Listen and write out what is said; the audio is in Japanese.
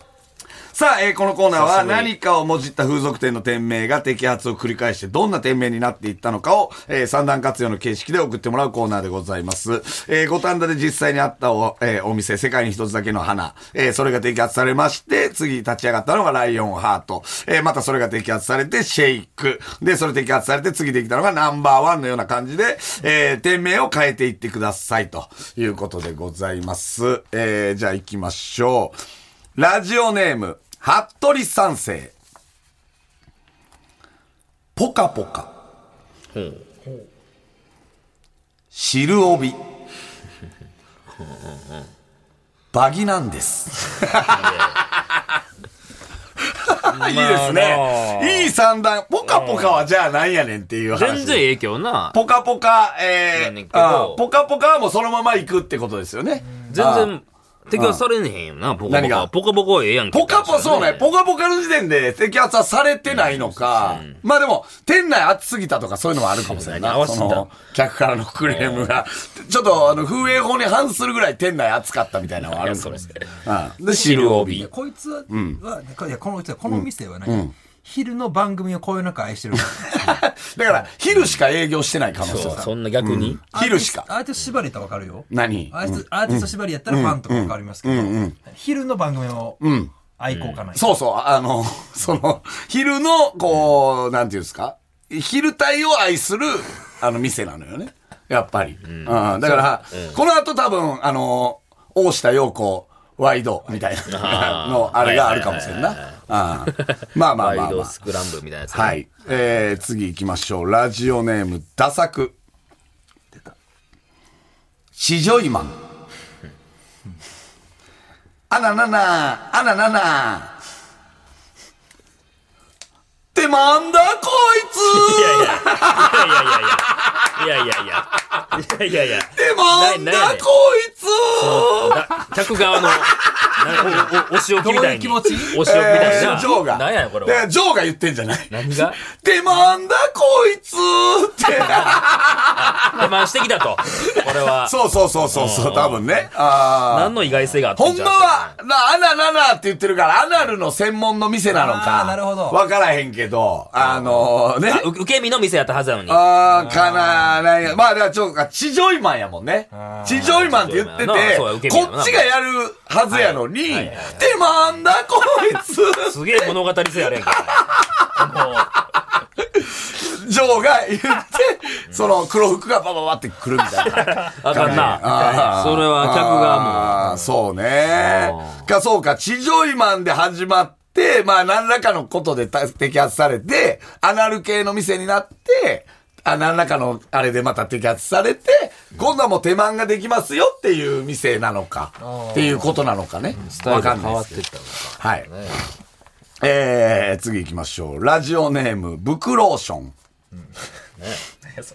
さあ、えーこのコーナー久はしぶり何かをもじった風俗店の店名が摘発を繰り返してどんな店名になっていったのかを、えー三段活用の形式で送ってもらうコーナーでございます。えー五反田で実際にあったお,、えーお店、世界に一つだけの花、えーそれが摘発されまして、次立ち上がったのがライオンハート、えーまたそれが摘発されてシェイク、で、それ摘発されて次できたのがナンバーワンのような感じで、えー店名を変えていってくださいということでございます。えーじゃあ行きましょう。ラジオネーム、服部三世。ポカポカ。汁帯。バギなんです。 いいですね。いい三段。ポカポカはじゃあなんやねんっていう話。全然影響な。ポカポカ、えやねんー、けどあーポカポカはもうそのまま行くってことですよね。全然摘発されねへんよな、ポカポ何カ。がポカポカはええやんけ。ポカポカ、そうね、ポカポカの時点で摘発はされてないのか、まあでも、店内暑すぎたとかそういうのもあるかもしれんそうなねい。合わせそたの、客からのクレームが、ちょっと、あの、風営法に反するぐらい店内暑かったみたいなのはあるんかもしれない。うんで、汁い帯や。こいつは、いやこの人はこの店はね、昼の番組をこよなく愛してるから だから、昼しか営業してない可能性そう、があそる。んな逆に。昼しか。アーティスアーティスト縛りやったらわかるよ何アーティストアーティスト縛りやったらファンとかわかりますけど、昼の番組を愛好家ない、そうそう、あの、 その、昼の、こう、なんていうんですか、昼帯を愛する、あの、店なのよね。やっぱり。うん。だから、この後多分、あの、大下陽子、ワイド、みたいな、 の、あれがあるかもしれんな。あーまあまあワイまあまドあス。クランブルみたいなやつ。は。い。えー、次行きましょう。ラジオネーム、ダサク。シジョイマン。 あななな、あななな。ってまんだこい いやいつや。いやいやいやいや。いやいやいや。いやいやいや。ってまんななんやだねんこいつだ客側の、なお、お、お仕置きみ たいに。どういう気持ちお仕置きみたいえな。ージョーが。なんやねんこれだからは。ジョーが言ってんじゃない。 何がってまんだこいつ って。出番してきたと。これは。そうそうそうそうそう、多分ね。あー何の意外性があったほんんじゃまは、な、アナナナって言ってるから、アナルの専門の店なのあか。ーなるほどわからへんけど、あのね。う受け身の店やったはずなのに。あー、かななんやまあ、だからちょっと、地上イマンやもんね。地上イマンって言って地上イマンやなそうやて受、け身やなこっちがやるはずやのに、はいはいてまんだこい つ、すげえ物語性あれやんか。もう、ジョーが言って、その黒服がバババって来るみたいな。あかんな。それは客がもう。あーそうねあ。か、そうか、地上位マンで始まって、まあ、何らかのことでた摘発されて、アナル系の店になって、あ何らかのあれでまた摘発されて、今度はもう手満ができますよっていう店なのか、っていうことなのかね。スタイわルかがんな変いわでっすけてどっ。たのか。はい。えー、次行きましょう。ラジオネーム、ブクローション。